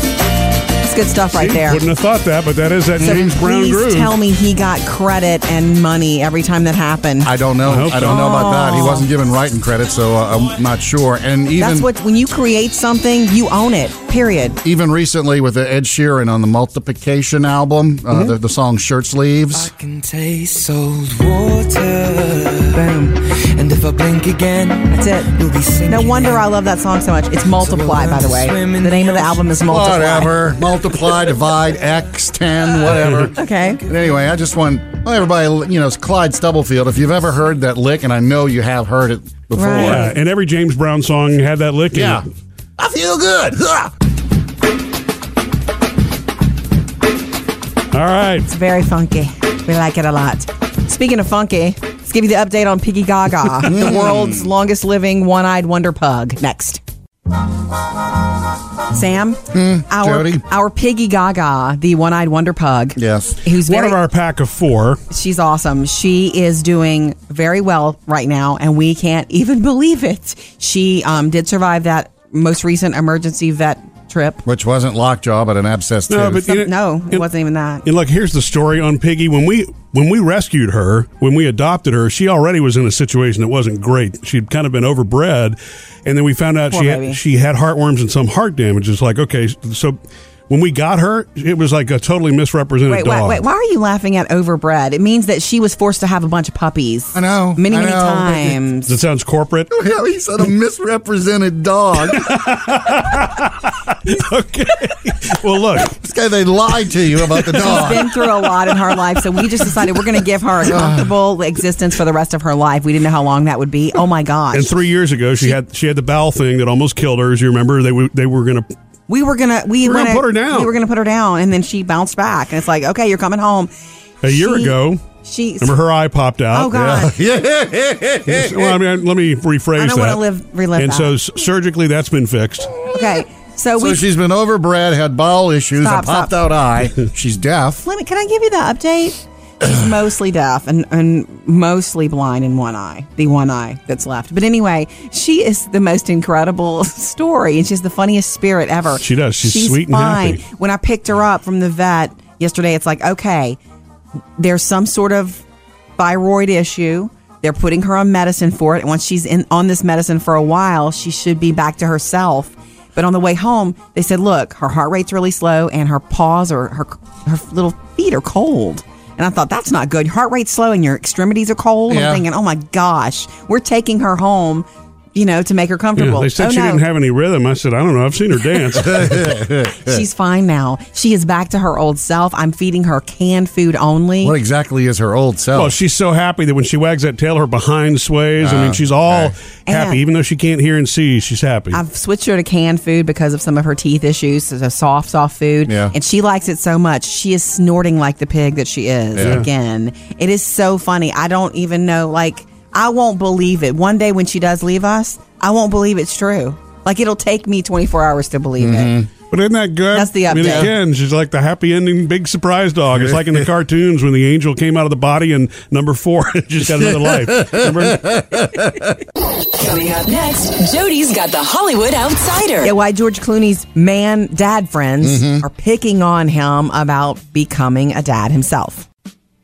That's good stuff right See, there. Wouldn't have thought that, but that is that So James Brown please groove. tell me he got credit and money every time that happened. I don't know. I I, hope so. don't know about that. He wasn't given writing credit, so uh, I'm not sure. And even Oh. That's what when you create something, you own it. Period. even recently with Ed Sheeran on the Multiplication album, uh, Mm-hmm. the, the song "Shirt Sleeves." can taste salt water. Boom. And if I blink again, That's you'll be it. sinking. No wonder I love that song so much. It's Multiply, by the way. The name of the album is Multiply. Whatever. Multiply, divide, X, ten, whatever. Okay. But anyway, I just want well, everybody, you know, it's Clyde Stubblefield. If you've ever heard that lick, and I know you have heard it before. Right. yeah, and every James Brown song had that lick. in it. Yeah. I feel good. Ah! All right. It's very funky. We like it a lot. Speaking of funky, let's give you the update on Piggy Gaga, the world's longest living one eyed wonder pug. Next. Sam, our Jody? our Piggy Gaga, the one eyed wonder pug, Yes. who's One very, of our pack of four. She's awesome. She is doing very well right now, and we can't even believe it. She um, did survive that most recent emergency vet trip. Which wasn't lockjaw, but an abscess No, tooth. but you know- no, it wasn't even that. And look, here's the story on Piggy. When we when we rescued her, when we adopted her, she already was in a situation that wasn't great. She'd kind of been overbred, and then we found out Poor she baby. had, she had heartworms and some heart damage. It's like okay, so When we got her, it was like a totally misrepresented Wait, wait, dog. wait, why are you laughing at overbred? It means that she was forced to have a bunch of puppies. I know. Many, I many know. times. That sounds corporate. Yeah, he said a misrepresented dog. Well, look, this guy they lied to you about the dog. She's been through a lot in her life, so we just decided we're going to give her a comfortable existence for the rest of her life. We didn't know how long that would be. Oh my gosh. And three years ago, she, had she had the bowel thing that almost killed her. As you remember, they were they were gonna. We were gonna we We're gonna wanna- put her down. We were gonna put her down, and then she bounced back, and it's like, okay, you're coming home. A year She- ago, she- remember her eye popped out. Oh, God. Yeah. well, I mean, let me rephrase I don't that. wanna live- relive and that. so s- surgically, that's been fixed. Okay, so So we. she's been overbred, had bowel issues, Stop, a popped out eye. She's deaf. Let me. Can I give you the update? She's mostly deaf and, and mostly blind in one eye, the one eye that's left. But anyway, she is the most incredible story, and she's the funniest spirit ever. She does. She's sweet and fine. happy. When I picked her up from the vet yesterday, it's like, okay, there's some sort of thyroid issue. They're putting her on medicine for it, and once she's in on this medicine for a while, she should be back to herself. But on the way home, they said, "Look, her heart rate's really slow, and her paws or her her little feet are cold." And I thought that's not good. Your heart rate's slow, and your extremities are cold. Yeah. I'm thinking, "Oh my gosh, we're taking her home, you know, to make her Yeah, comfortable." they said oh, she no. didn't have any rhythm. I said, I don't know. I've seen her dance. She's fine now. She is back to her old self. I'm feeding her canned food only. What exactly is her old self? Well, she's so happy that when she wags that tail, her behind sways. I mean, Ah, she's all happy, And- even though she can't hear and see. She's happy. I've switched her to canned food because of some of her teeth issues. So the soft, soft food. Yeah. And she likes it so much. She is snorting like the pig that she is Yeah. again. It is so funny. I don't even know. Like, I won't believe it. One day when she does leave us, I won't believe it's true. Like, it'll take me 24 hours to believe it. But isn't that good? That's the I mean, update. again, she's like the happy ending, big surprise dog. It's like in the cartoons when the angel came out of the body and number four just got another life. Remember? Coming up next, Jody's got the Hollywood Outsider. Yeah, why George Clooney's man dad friends Mhm. Mm-hmm. are picking on him about becoming a dad himself.